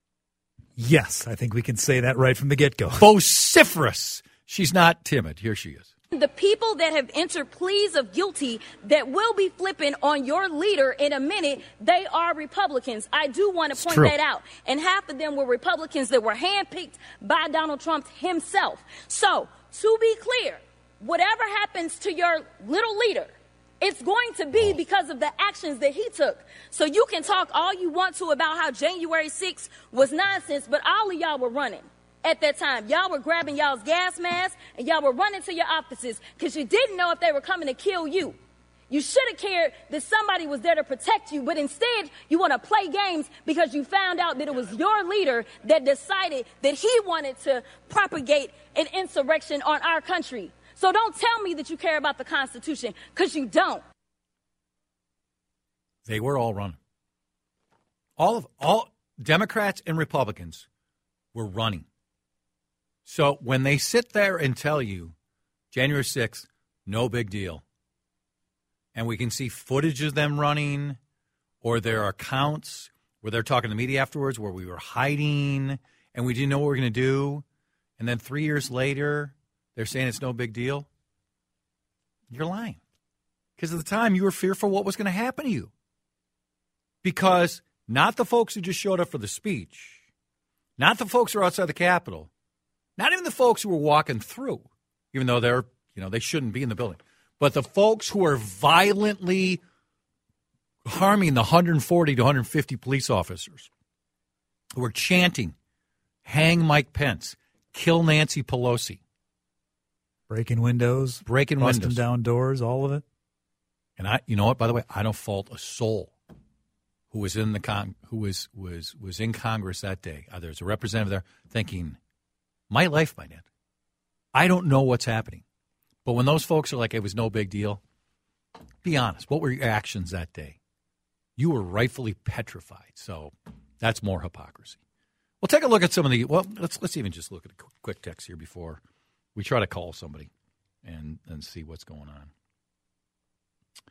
Yes, I think we can say that right from the get go. Vociferous. She's not timid. Here she is. The people that have entered pleas of guilty that will be flipping on your leader in a minute, they are Republicans. I do want to point true. that out. And half of them were Republicans that were handpicked by Donald Trump himself. So, to be clear, whatever happens to your little leader, it's going to be because of the actions that he took. So you can talk all you want to about how January 6th was nonsense, but all of y'all were running at that time. Y'all were grabbing y'all's gas masks and y'all were running to your offices because you didn't know if they were coming to kill you. You should have cared that somebody was there to protect you, but instead you want to play games because you found out that it was your leader that decided that he wanted to propagate an insurrection on our country. So don't tell me that you care about the Constitution because you don't. They were all running. All of all Democrats and Republicans were running. So when they sit there and tell you January 6th, no big deal, and we can see footage of them running, or there are accounts where they're talking to media afterwards where we were hiding and we didn't know what we were going to do, and then three years later they're saying it's no big deal, you're lying. Because at the time you were fearful what was going to happen to you. Because not the folks who just showed up for the speech, not the folks who are outside the Capitol, not even the folks who were walking through, even though they're, you know, they shouldn't be in the building, but the folks who are violently harming the 140 to 150 police officers who are chanting, hang Mike Pence, kill Nancy Pelosi, Breaking windows, breaking busting windows. down doors, all of it. And I, you know what? By the way, I don't fault a soul who was in the con, who was was was in Congress that day. Uh, Either as a representative there, thinking, my life might end. I don't know what's happening, but when those folks are like, it was no big deal. Be honest. What were your actions that day? You were rightfully petrified. So that's more hypocrisy. We'll take a look at some of the. Well, let's let's even just look at a quick text here before we try to call somebody and and see what's going on.